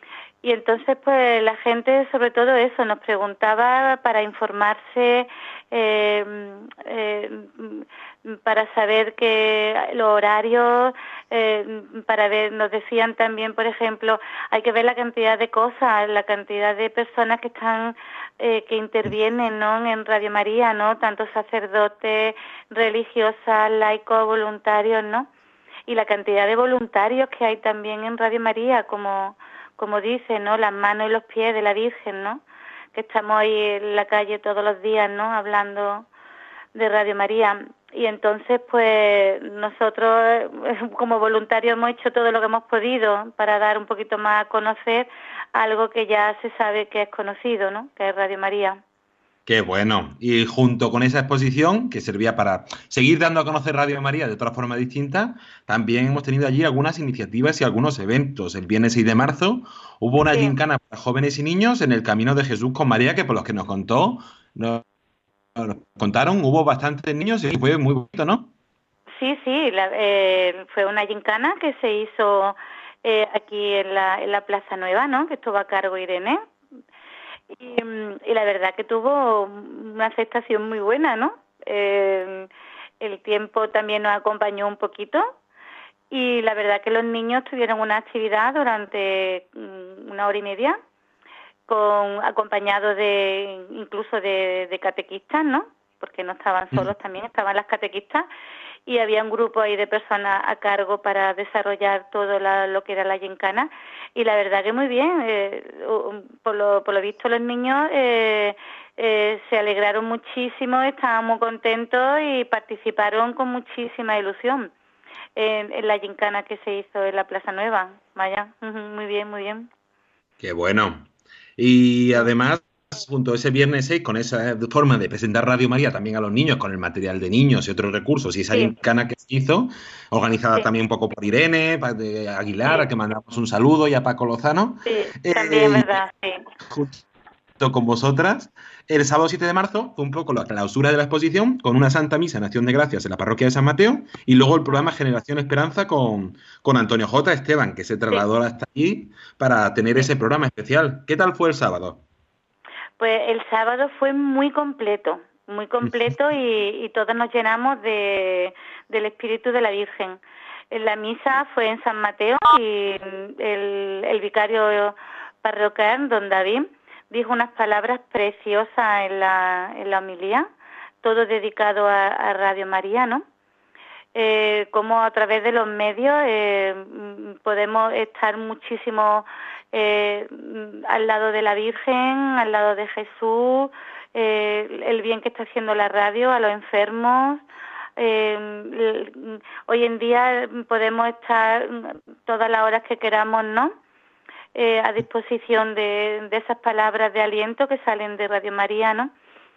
Y entonces, pues la gente, sobre todo eso, nos preguntaba para informarse, eh, eh, para saber que los horarios, eh, para ver, nos decían también, por ejemplo, hay que ver la cantidad de cosas, la cantidad de personas que están, que intervienen, ¿no? En Radio María, ¿no? Tanto sacerdotes, religiosas, laicos, voluntarios, ¿no? Y la cantidad de voluntarios que hay también en Radio María, como como dice, ¿no? Las manos y los pies de la Virgen, ¿no? Que estamos ahí en la calle todos los días, ¿no? Hablando de Radio María. Y entonces, pues nosotros como voluntarios hemos hecho todo lo que hemos podido para dar un poquito más a conocer algo que ya se sabe que es conocido, ¿no? Que es Radio María. Qué bueno. Y junto con esa exposición, que servía para seguir dando a conocer Radio María de otra forma distinta, también hemos tenido allí algunas iniciativas y algunos eventos. El viernes 6 de marzo hubo una gincana para jóvenes y niños en el Camino de Jesús con María, que por los que nos contó, nos, contaron, hubo bastantes niños y fue muy bonito, ¿no? Sí, sí, eh, fue una gincana que se hizo eh, aquí en la, en la Plaza Nueva, ¿no? Que estuvo a cargo Irene y, la verdad que tuvo una aceptación muy buena, ¿no? Eh, el tiempo también nos acompañó un poquito y la verdad que los niños tuvieron una actividad durante mm, una hora y media con acompañados de incluso de, de catequistas, ¿no? Porque no estaban solos también, estaban las catequistas y había un grupo ahí de personas a cargo para desarrollar todo lo que era la gincana. Y la verdad que muy bien eh, por, lo, por lo visto los niños eh, eh, se alegraron muchísimo estaban muy contentos y participaron con muchísima ilusión en, en la gincana que se hizo en la Plaza Nueva. Vaya muy bien muy bien. Qué bueno. Y además junto a ese viernes 6 con esa forma de presentar Radio María también a los niños con el material de niños y otros recursos y esa sí. que se hizo, organizada también un poco por Irene, de Aguilar, a que mandamos un saludo y a Paco Lozano. Sí, eh, también, verdad, sí. Junto con vosotras, el sábado 7 de marzo fue un poco la clausura de la exposición con una Santa Misa en Acción de Gracias en la parroquia de San Mateo y luego el programa Generación Esperanza con, con Antonio J. Esteban, que se trasladó hasta allí para tener ese programa especial. ¿Qué tal fue el sábado? Pues el sábado fue muy completo, muy completo y, todos nos llenamos de, del espíritu de la Virgen. La misa fue en San Mateo y el, el vicario parroquial, don David, dijo unas palabras preciosas en la, en la homilía, todo dedicado a, Radio María, ¿no? Eh, como a través de los medios eh, podemos estar muchísimo eh, al lado de la Virgen, al lado de Jesús, eh, el bien que está haciendo la radio a los enfermos. Eh, hoy en día podemos estar todas las horas que queramos, ¿no? Eh, a disposición de, de, esas palabras de aliento que salen de Radio María, ¿no?